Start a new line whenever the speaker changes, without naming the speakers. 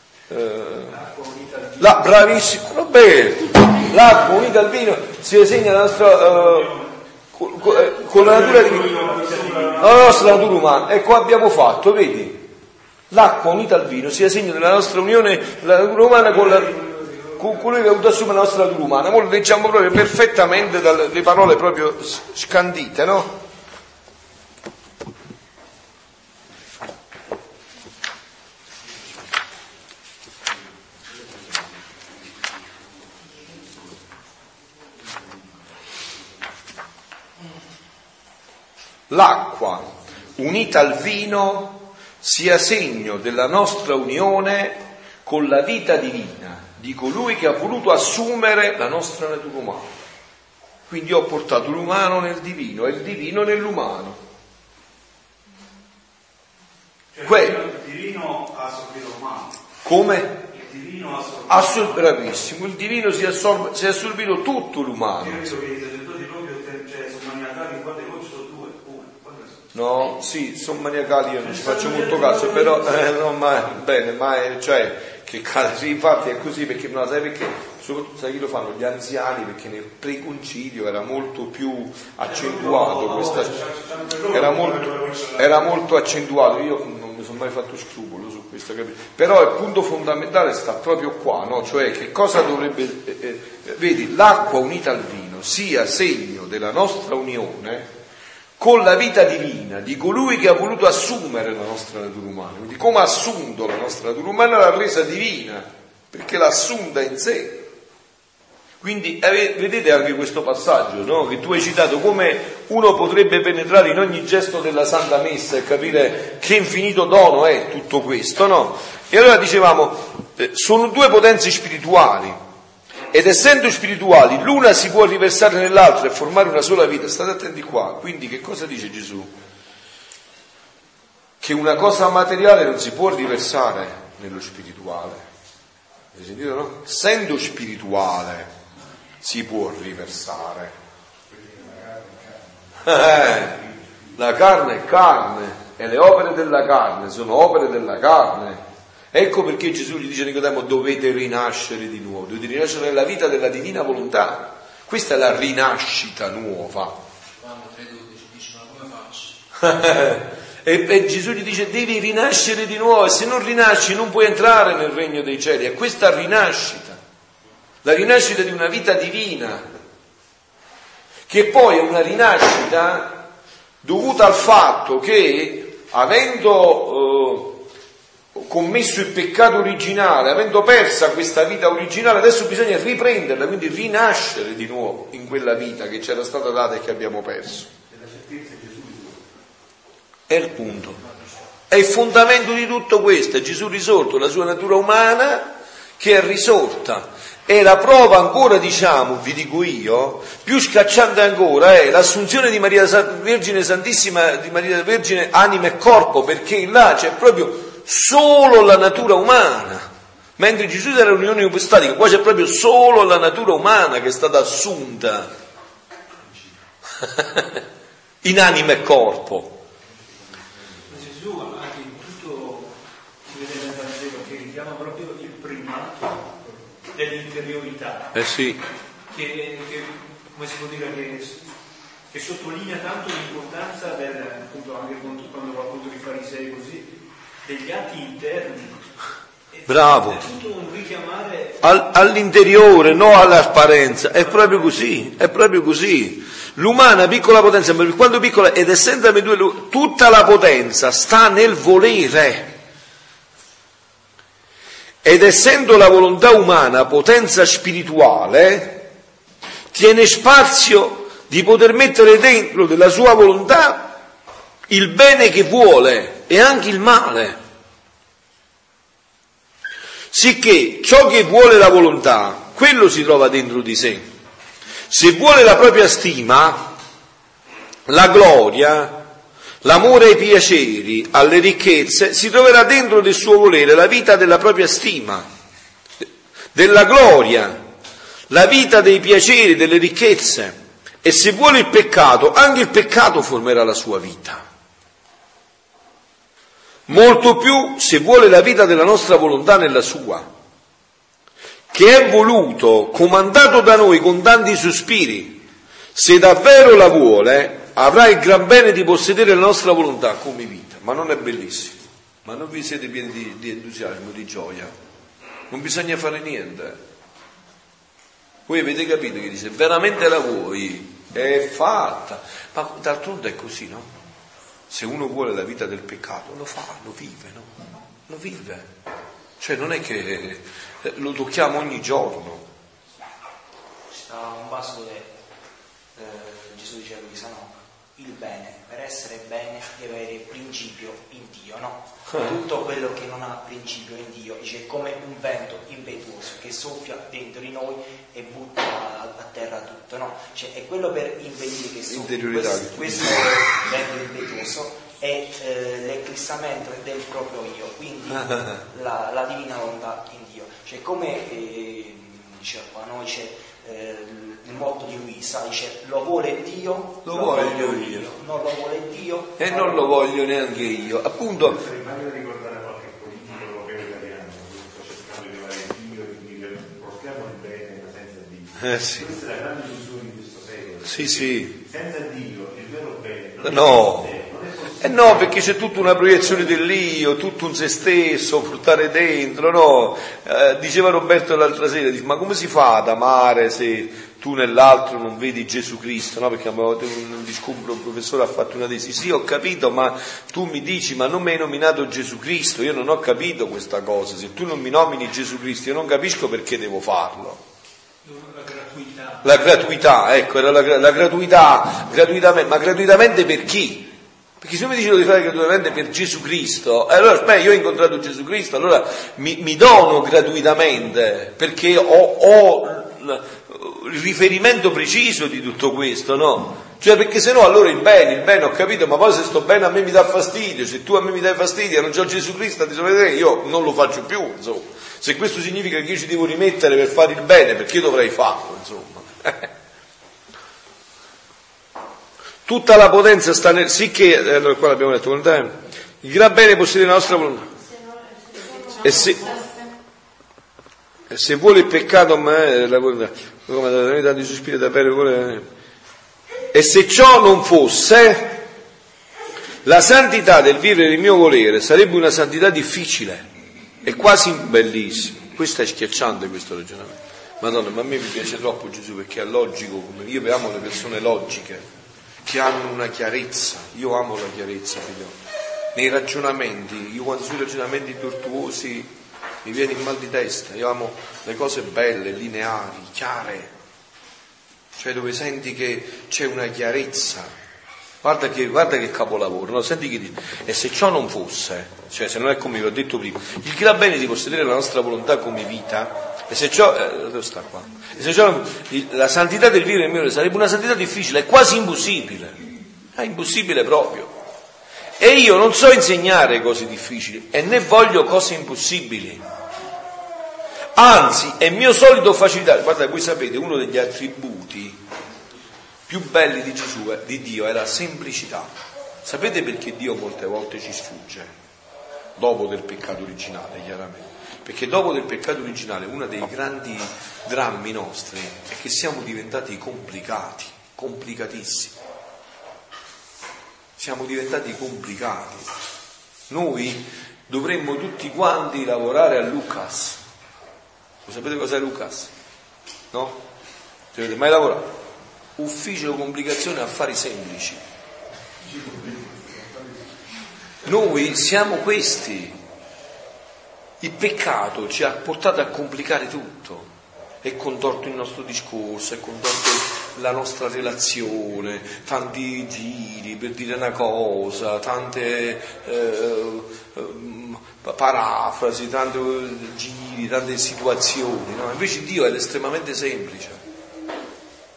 Eh, la, bravissimo, Roberto, l'acqua unita al vino si segna la nostra, uh, con, con la natura di, la nostra natura umana. E qua abbiamo fatto, vedi? L'acqua unita al vino sia segno della nostra unione, la natura umana con, la, con colui che ha avuto assumere la nostra natura umana. Ora leggiamo proprio perfettamente dalle parole proprio scandite, no? L'acqua unita al vino sia segno della nostra unione con la vita divina di colui che ha voluto assumere la nostra natura umana. Quindi ho portato l'umano nel divino e il divino nell'umano.
Cioè, que- il divino ha assorbito l'umano.
Come?
Il divino ha assorbito.
Assor- bravissimo, il divino si assorb- si è assorbito tutto l'umano.
Io credo che i sacerdoti proprio cioè, sono maniacali, quante voci sono due, una, quante sono?
No, sì, sono maniacali, io non ci faccio molto caso, però eh, no, ma bene, ma cioè, che ca- sì, infatti è così perché no, sai perché? Soprattutto sai chi lo fanno? Gli anziani, perché nel preconcilio era molto più accentuato questa, era molto, era molto accentuato, io non mi sono mai fatto scrupolo su questo, capito? però il punto fondamentale sta proprio qua, no? cioè che cosa dovrebbe, eh, eh, vedi, l'acqua unita al vino sia segno della nostra unione con la vita divina di colui che ha voluto assumere la nostra natura umana. Quindi come ha assunto la nostra natura umana l'ha resa divina, perché l'ha assunta in sé. Quindi vedete anche questo passaggio no? che tu hai citato, come uno potrebbe penetrare in ogni gesto della Santa Messa e capire che infinito dono è tutto questo, no? E allora dicevamo, eh, sono due potenze spirituali, ed essendo spirituali, l'una si può riversare nell'altra e formare una sola vita. State attenti qua. Quindi che cosa dice Gesù? Che una cosa materiale non si può riversare nello spirituale. Hai sentito, no? Essendo spirituale si può riversare. Eh, la carne è carne e le opere della carne sono opere della carne. Ecco perché Gesù gli dice a Nicodemo dovete rinascere di nuovo, dovete rinascere nella vita della divina volontà. Questa è la rinascita nuova.
Quando 3.12 dice ma come faccio?
e, e Gesù gli dice devi rinascere di nuovo e se non rinasci non puoi entrare nel regno dei cieli. È questa rinascita, la rinascita di una vita divina, che poi è una rinascita dovuta al fatto che avendo... Eh, commesso il peccato originale, avendo persa questa vita originale, adesso bisogna riprenderla, quindi rinascere di nuovo in quella vita che c'era stata data e che abbiamo perso. È il punto. È il fondamento di tutto questo, è Gesù risorto, la sua natura umana che è risorta. E la prova ancora, diciamo, vi dico io, più scacciante ancora, è l'assunzione di Maria Vergine Santissima, di Maria Vergine anima e corpo, perché là c'è proprio solo la natura umana. Mentre Gesù era l'unione ipostatica, qua c'è proprio solo la natura umana che è stata assunta in anima e corpo.
Gesù anche in tutto si vede nel Vangelo che richiama proprio il primato dell'interiorità.
Eh sì.
Che, che, come si può dire, che, che sottolinea tanto l'importanza del, appunto anche quando va appunto i farisei così, degli atti interni.
Bravo.
Richiamare
all'interiore, non all'apparenza. È proprio così, è proprio così. L'umana piccola potenza, quando piccola ed essendo due, tutta la potenza sta nel volere. ed essendo la volontà umana potenza spirituale, tiene spazio di poter mettere dentro della sua volontà il bene che vuole e anche il male. Sicché ciò che vuole la volontà, quello si trova dentro di sé. Se vuole la propria stima, la gloria, L'amore ai piaceri, alle ricchezze, si troverà dentro del suo volere la vita della propria stima, della gloria, la vita dei piaceri, delle ricchezze. E se vuole il peccato, anche il peccato formerà la sua vita. Molto più se vuole la vita della nostra volontà nella sua, che è voluto, comandato da noi con tanti sospiri. Se davvero la vuole, avrà il gran bene di possedere la nostra volontà come vita, ma non è bellissimo. Ma non vi siete pieni di, di entusiasmo, di gioia? Non bisogna fare niente. Voi avete capito che dice veramente la vuoi? È fatta. Ma d'altronde è così, no? Se uno vuole la vita del peccato, lo fa, lo vive, no? Lo vive. Cioè non è che lo tocchiamo ogni giorno.
Sta un vaso dove eh, Gesù diceva che no, il bene, per essere bene deve avere principio in Dio, no? Eh. Tutto quello che non ha principio in Dio dice è come un vento impetuoso che soffia dentro di noi e butta a, a terra tutto, no? Cioè è quello per impedire che soffia questo, questo vento impetuoso è eh, l'eclissamento del proprio io, quindi la, la, divina volontà in Dio. Cioè come eh, diceva qua, no? C'è, eh, motto di Luisa, dice lo vuole Dio,
lo, lo voglio, voglio io.
io, non lo vuole Dio
e non lo voglio neanche io. Appunto,
Magari ricordare qualche politico europeo italiano che sta cercando di levare Dio e di dire portiamo il bene ma senza Dio.
Eh sì.
Questa è la grande illusione di questo secolo.
Sì, sì.
Senza Dio il vero bene non
no. eh no, perché c'è tutta una proiezione dell'io, tutto un se stesso, portare dentro, no? Eh, diceva Roberto l'altra sera, dice, ma come si fa ad amare se tu nell'altro non vedi Gesù Cristo, no? Perché un discumbro, un professore ha fatto una tesi, sì ho capito, ma tu mi dici, ma non mi hai nominato Gesù Cristo, io non ho capito questa cosa, se tu non mi nomini Gesù Cristo io non capisco perché devo farlo.
La gratuità.
La gratuità, ecco, era la, la gratuità, gratuitamente, ma gratuitamente per chi? Perché se mi dicono di fare gratuitamente per Gesù Cristo, allora beh, io ho incontrato Gesù Cristo, allora mi, mi dono gratuitamente perché ho, ho il riferimento preciso di tutto questo, no? Cioè perché se no allora il bene, il bene ho capito, ma poi se sto bene a me mi dà fastidio, se tu a me mi dai fastidio e non c'ho Gesù Cristo a disobbedire, io non lo faccio più, insomma. Se questo significa che io ci devo rimettere per fare il bene, perché dovrei farlo, insomma. Tutta la potenza sta nel... sì che, eh, allora qua l'abbiamo detto, il gran bene possiede la nostra volontà. E se, e se vuole il peccato, ma è la volontà, come da noi tanti sospiri da bere, vuole... E se ciò non fosse, la santità del vivere il mio volere sarebbe una santità difficile e quasi bellissima. Questo è schiacciante questo ragionamento. Madonna, ma a me mi piace troppo Gesù perché è logico, io amo le persone logiche che hanno una chiarezza. Io amo la chiarezza, figlio. Nei ragionamenti, io quando sui ragionamenti virtuosi mi viene il mal di testa, io amo le cose belle, lineari, chiare, cioè dove senti che c'è una chiarezza. Guarda che, guarda che capolavoro, no? senti che dice, e se ciò non fosse, cioè se non è come vi ho detto prima, il gran bene di possedere la nostra volontà come vita, e se ciò, eh, dove sta qua? E se ciò, la santità del vivere mio sarebbe una santità difficile, è quasi impossibile. È impossibile proprio. E io non so insegnare cose difficili e né voglio cose impossibili. Anzi, è mio solito facilitare. Guardate, voi sapete, uno degli attributi più belli di Gesù, di Dio, è la semplicità. Sapete perché Dio molte volte ci sfugge? Dopo del peccato originale, chiaramente. Perché dopo del peccato originale uno dei grandi drammi nostri è che siamo diventati complicati, complicatissimi. Siamo diventati complicati. Noi dovremmo tutti quanti lavorare a Lucas. Lo sapete cos'è Lucas? No? Ci avete mai lavorato? Ufficio complicazione affari semplici. Noi siamo questi, Il peccato ci ha portato a complicare tutto, è contorto il nostro discorso, è contorto la nostra relazione, tanti giri per dire una cosa, tante eh, eh, parafrasi, tanti giri, tante situazioni. No? Invece Dio è estremamente semplice.